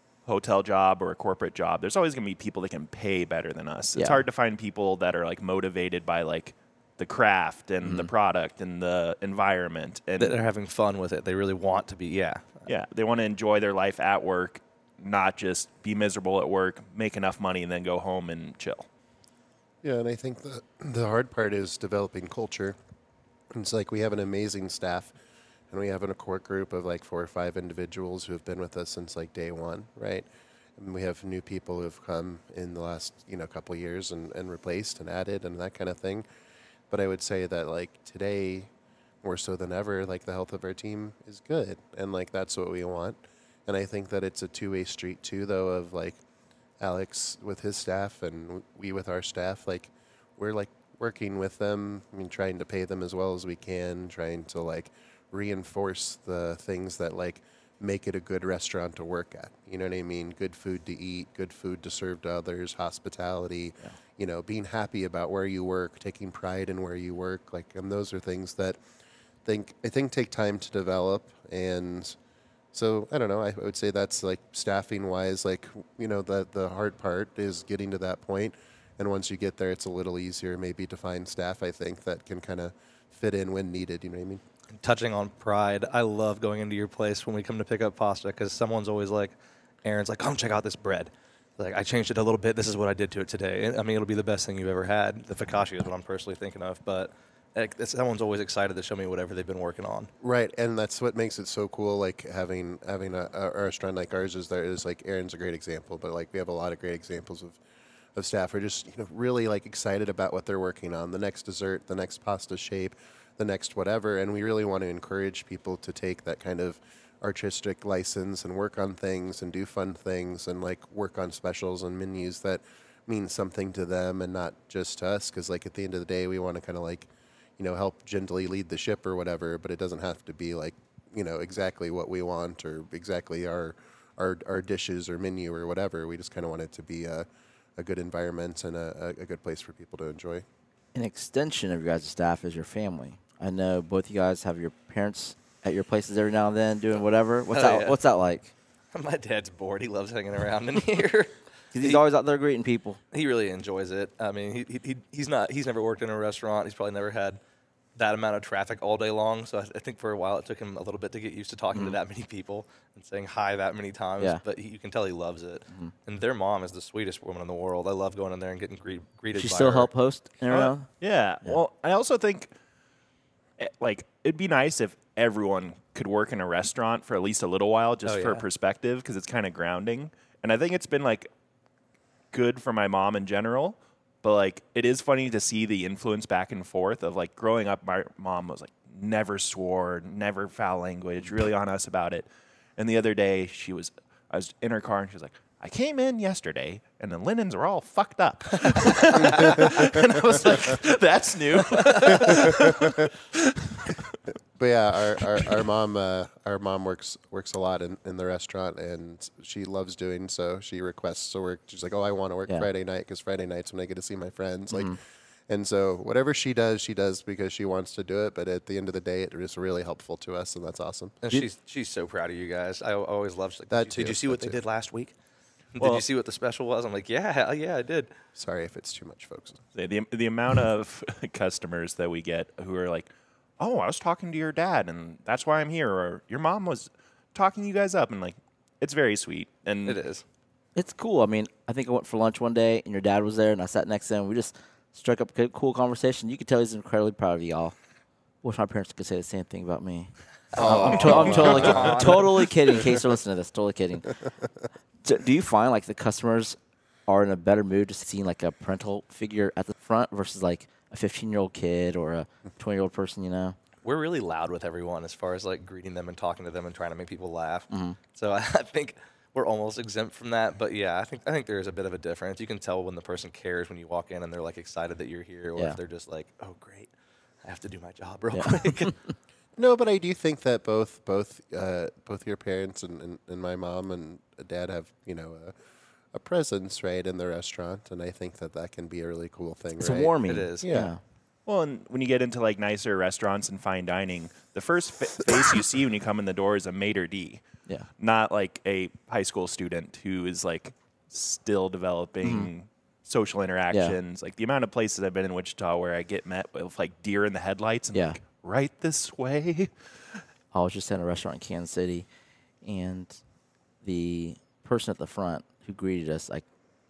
hotel job or a corporate job, there's always going to be people that can pay better than us. It's hard to find people that are like motivated by like the craft and the mm-hmm. product and the environment and That they're having fun with it. They really want to be. Yeah. yeah, they want to enjoy their life at work, not just be miserable at work, make enough money and then go home and chill. Yeah, and I think the the hard part is developing culture. It's like we have an amazing staff, and we have a core group of like four or five individuals who have been with us since like day one, right? And we have new people who have come in the last you know couple years and, and replaced and added and that kind of thing. But I would say that like today, more so than ever, like the health of our team is good, and like that's what we want. And I think that it's a two way street too, though, of like Alex with his staff and we with our staff, like we're like working with them. I mean, trying to pay them as well as we can, trying to like reinforce the things that like make it a good restaurant to work at. You know what I mean? Good food to eat, good food to serve to others, hospitality. You know, being happy about where you work, taking pride in where you work. Like, and those are things that think I think take time to develop and so I don't know. I would say that's like staffing wise, like you know, the the hard part is getting to that point, and once you get there, it's a little easier maybe to find staff. I think that can kind of fit in when needed. You know what I mean? touching on pride, I love going into your place when we come to pick up pasta because someone's always like, Aaron's like, come check out this bread. Like, I changed it a little bit. This is what I did to it today. I mean, it'll be the best thing you've ever had. The focaccia is what I'm personally thinking of, but someone's always excited to show me whatever they've been working on. Right, and that's what makes it so cool. Like having having a, a restaurant like ours is there is like Aaron's a great example, but like we have a lot of great examples of of staff who are just you know really like excited about what they're working on, the next dessert, the next pasta shape, the next whatever, and we really want to encourage people to take that kind of artistic license and work on things and do fun things and like work on specials and menus that mean something to them and not just to us because like at the end of the day we want to kind of like you know, help gently lead the ship or whatever, but it doesn't have to be like, you know, exactly what we want or exactly our our, our dishes or menu or whatever. We just kind of want it to be a, a good environment and a, a, a good place for people to enjoy. An extension of your guys' staff is your family. I know both you guys have your parents at your places every now and then doing whatever. What's Oh, that? yeah. What's that like? My dad's bored. He loves hanging around in here. 'Cause he's always out there greeting people. he really enjoys it. I mean, he, he, he he's not he's never worked in a restaurant. He's probably never had that amount of traffic all day long. So I, I think for a while it took him a little bit to get used to talking to that many people and saying hi that many times. Yeah. But he, you can tell he loves it. And their mom is the sweetest woman in the world. I love going in there and getting greet, greeted. She by still her. help host and Uh, around. yeah. Well, I also think eh, like it'd be nice if everyone could work in a restaurant for at least a little while, just Oh, for yeah. perspective, because it's kind of grounding. And I think it's been like good for my mom in general. But like, it is funny to see the influence back and forth of like growing up. My mom was like never swore, never foul language, really on us about it. And the other day, she was, I was in her car, and she was like, "I came in yesterday, and the linens are all fucked up." and I was like, "That's new." But yeah, our, our, our mom uh, our mom works works a lot in, in the restaurant and she loves doing so. She requests to work. She's like, oh, I want to work Yeah. Friday night because Friday nights when I get to see my friends. Like, and so whatever she does, she does because she wants to do it. But at the end of the day, it is really helpful to us, and that's awesome. And she's she's so proud of you guys. I always love. Like, That did, you- did you see what that they too. did last week? Did Well- you see what the special was? I'm like, yeah, yeah, I did. Sorry if it's too much, folks. The, the, the amount of customers that we get who are like, oh, I was talking to your dad, and that's why I'm here, or your mom was talking you guys up, and like, it's very sweet. And It is. It's cool. I mean, I think I went for lunch one day and your dad was there and I sat next to him. We just struck up a good, cool conversation. You could tell he's incredibly proud of y'all. Wish my parents could say the same thing about me. I'm, to- I'm oh, totally, ki- totally kidding. In case you're listening to this, totally kidding. So, do you find like the customers are in a better mood just seeing like a parental figure at the front versus like a 15 year old kid or a 20 year old person? You know, We're really loud with everyone as far as like greeting them and talking to them and trying to make people laugh. Mm-hmm. So I think we're almost exempt from that. But yeah, I think I think there is a bit of a difference. You can tell when the person cares when you walk in and they're like excited that you're here, or Yeah. if they're just like, oh great, I have to do my job real Yeah. quick. No, but I do think that both both uh, both your parents and, and, and my mom and dad have you know a, a presence right in the restaurant, and I think that that can be a really cool thing. it's right? warming. It is. Yeah. Well, and when you get into like nicer restaurants and fine dining, the first fa- face you see when you come in the door is a maitre d, Yeah. not like a high school student who is like still developing mm-hmm. social interactions. Like the amount of places I've been in Wichita where I get met with like deer in the headlights and Yeah. like right this way. I was just in a restaurant in Kansas City, and the person at the front who greeted us, like,